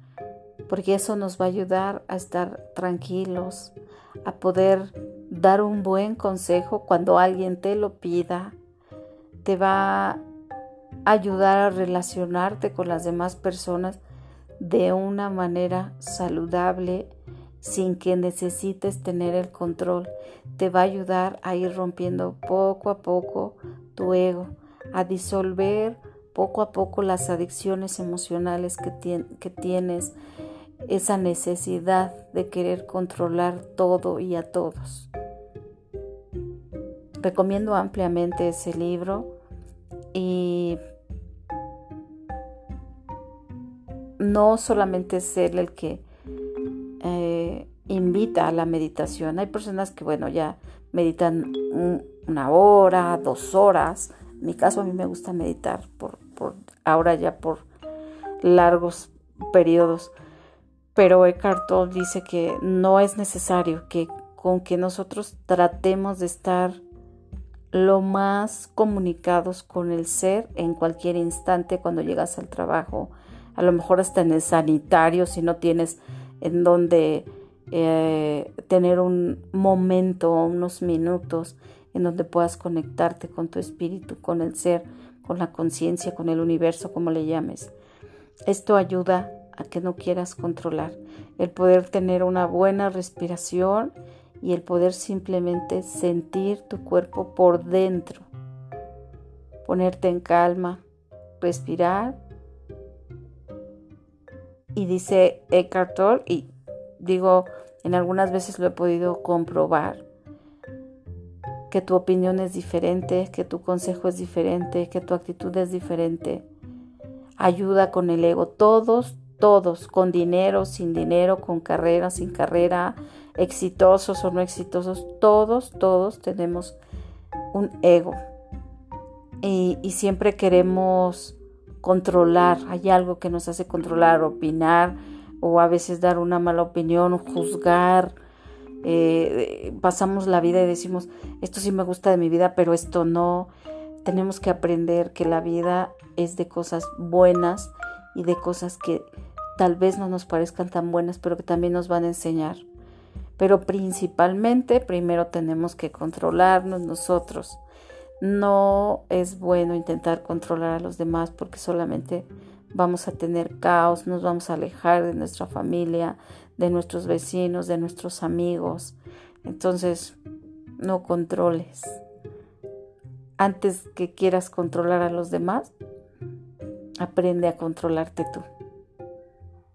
porque eso nos va a ayudar a estar tranquilos, a poder dar un buen consejo cuando alguien te lo pida, te va a ayudar a relacionarte con las demás personas de una manera saludable sin que necesites tener el control. Te va a ayudar a ir rompiendo poco a poco tu ego, a disolver poco a poco las adicciones emocionales que, que tienes, esa necesidad de querer controlar todo y a todos. Recomiendo ampliamente ese libro y no solamente es él el que eh, invita a la meditación. Hay personas que, bueno, ya meditan una hora, dos horas. En mi caso, a mí me gusta meditar por, por ahora ya por largos periodos. Pero Eckhart Tolle dice que no es necesario que con que nosotros tratemos de estar lo más comunicados con el ser en cualquier instante cuando llegas al trabajo, a lo mejor hasta en el sanitario si no tienes en donde eh, tener un momento o unos minutos en donde puedas conectarte con tu espíritu, con el ser, con la conciencia, con el universo, como le llames. Esto ayuda a que no quieras controlar, el poder tener una buena respiración y el poder simplemente sentir tu cuerpo por dentro, ponerte en calma, respirar. Y dice Eckhart Tolle, y digo, en algunas veces lo he podido comprobar, que tu opinión es diferente, que tu consejo es diferente, que tu actitud es diferente. Ayuda con el ego. Todos, todos, con dinero, sin dinero, con carrera, sin carrera, exitosos o no exitosos, todos, todos tenemos un ego. Y, siempre queremos controlar, hay algo que nos hace controlar, opinar o a veces dar una mala opinión, juzgar. Eh, pasamos la vida y decimos, esto sí me gusta de mi vida, pero esto no. Tenemos que aprender que la vida es de cosas buenas y de cosas que tal vez no nos parezcan tan buenas, pero que también nos van a enseñar. Pero principalmente primero tenemos que controlarnos nosotros. No es bueno intentar controlar a los demás porque solamente vamos a tener caos, nos vamos a alejar de nuestra familia, de nuestros vecinos, de nuestros amigos. Entonces, no controles. Antes que quieras controlar a los demás, aprende a controlarte tú.